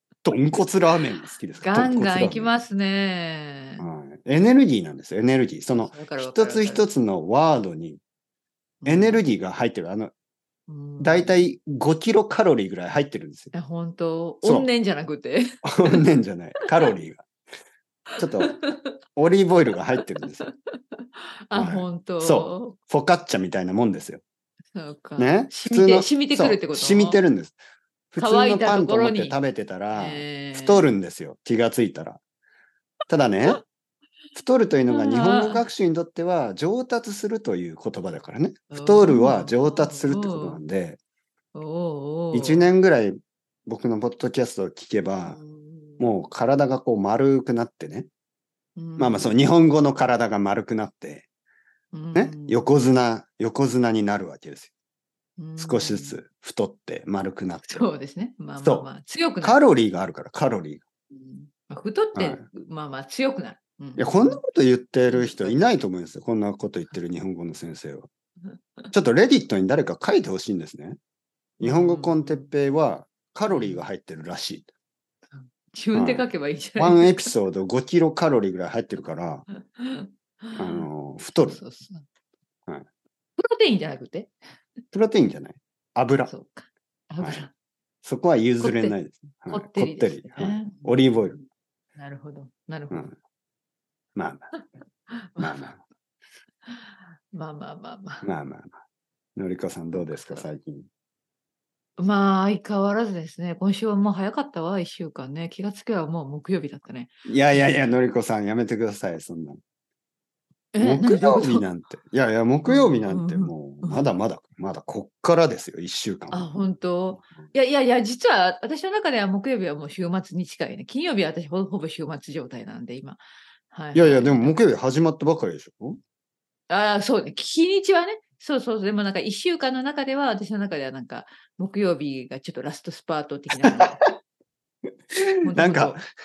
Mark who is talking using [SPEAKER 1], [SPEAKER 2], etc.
[SPEAKER 1] 豚骨ラーメンは好きですか。
[SPEAKER 2] ガンガンいきますすね。
[SPEAKER 1] はいエネルギーなんですよ、エネルギー。その、一つ一
[SPEAKER 2] つ
[SPEAKER 1] つのワードにエネルギーが入ってる。あの、だい
[SPEAKER 2] い
[SPEAKER 1] たい5キロカロリーぐらい入ってるんですよ。
[SPEAKER 2] や、本当
[SPEAKER 1] そう
[SPEAKER 2] 怨念じゃなくて。
[SPEAKER 1] 本年じゃない、カロリーが。ちょっと、オリーブオイルが入ってるんですよ。
[SPEAKER 2] あ、
[SPEAKER 1] はい
[SPEAKER 2] 本当
[SPEAKER 1] そフォカッチャみたいなもんですよ。
[SPEAKER 2] う。そうか。
[SPEAKER 1] ね。
[SPEAKER 2] 染みて、染みてくるってこと
[SPEAKER 1] そう染みて
[SPEAKER 2] る。
[SPEAKER 1] るんです。普通
[SPEAKER 2] 乾い
[SPEAKER 1] の
[SPEAKER 2] た
[SPEAKER 1] パ
[SPEAKER 2] と
[SPEAKER 1] ン
[SPEAKER 2] ことろ
[SPEAKER 1] 思っ
[SPEAKER 2] に
[SPEAKER 1] て食べてたら、
[SPEAKER 2] えー
[SPEAKER 1] 太るんですよ。気がついたら。ただね、太るというのが日本語学習にとっては上達するという言葉だからね。太るは上達するってことなんで、
[SPEAKER 2] おうおう
[SPEAKER 1] 1年ぐらい僕のポッドキャストを聞けば、もう体がこう丸くなってね。
[SPEAKER 2] うん、
[SPEAKER 1] まあまあそう、日本語の体が丸くなって、
[SPEAKER 2] うん、
[SPEAKER 1] ね、横綱、横綱になるわけです
[SPEAKER 2] うん
[SPEAKER 1] よ。少しず。つ太って丸くなって。
[SPEAKER 2] そうですね。まあま
[SPEAKER 1] そ
[SPEAKER 2] あ、
[SPEAKER 1] う
[SPEAKER 2] まあ、強くな
[SPEAKER 1] カ
[SPEAKER 2] る。
[SPEAKER 1] ロリーがあるから、カロリーが。
[SPEAKER 2] うんまあ太って、
[SPEAKER 1] はい
[SPEAKER 2] まあまあ強くなる。うん
[SPEAKER 1] いや、こんなこと言ってる人いないと思うんですよ。こんなこと言ってる日本語の先生は。ちょっとレディットに誰か書いてほしいんですね。日本語コンテッペイはカロリーが入ってるらし
[SPEAKER 2] 自分で書けばいいじ
[SPEAKER 1] い。
[SPEAKER 2] ゃな
[SPEAKER 1] ワ
[SPEAKER 2] い
[SPEAKER 1] ンエピソード5キロカロリーぐらい入ってるから、 あの、太る。
[SPEAKER 2] そうそう
[SPEAKER 1] はい
[SPEAKER 2] プロテインじゃなくて
[SPEAKER 1] プロテインじゃない。油。
[SPEAKER 2] そうか。
[SPEAKER 1] はい
[SPEAKER 2] 油
[SPEAKER 1] そこは譲れないです。
[SPEAKER 2] こ
[SPEAKER 1] はい
[SPEAKER 2] ってりですね、
[SPEAKER 1] はいオリーブオイル。
[SPEAKER 2] なるほど。なるほ
[SPEAKER 1] う
[SPEAKER 2] ど。
[SPEAKER 1] ん。まあまあ、まあまあ。
[SPEAKER 2] まあまあまあまあ。
[SPEAKER 1] まあまあまあ。のりこさんどうですか、最近。
[SPEAKER 2] まあ、相変わらずですね。今週はもう早かったわ、一週間ね。気がつけばもう木曜日だったね。
[SPEAKER 1] いやいやいや、のりこさん、やめてください、そんなの。
[SPEAKER 2] え
[SPEAKER 1] 木曜日
[SPEAKER 2] な
[SPEAKER 1] なんて。いやいや、木曜日なんて
[SPEAKER 2] うんうん
[SPEAKER 1] もう、
[SPEAKER 2] うん
[SPEAKER 1] まだまだ、まだこっからですよ、一週間。
[SPEAKER 2] あ、本当いやいやいや、実は私の中では木曜日はもう週末に近いね。金曜日は私ほほぼ週末状態なんで、今。はい
[SPEAKER 1] やいや、でも木曜日始まったばかりでしょ
[SPEAKER 2] ああ、そうね。日にちはね。そうそう。でもなんか一週間の中では、私の中ではなんか、木曜日がちょっとラストスパート的なのが。ほと
[SPEAKER 1] なんか、
[SPEAKER 2] うん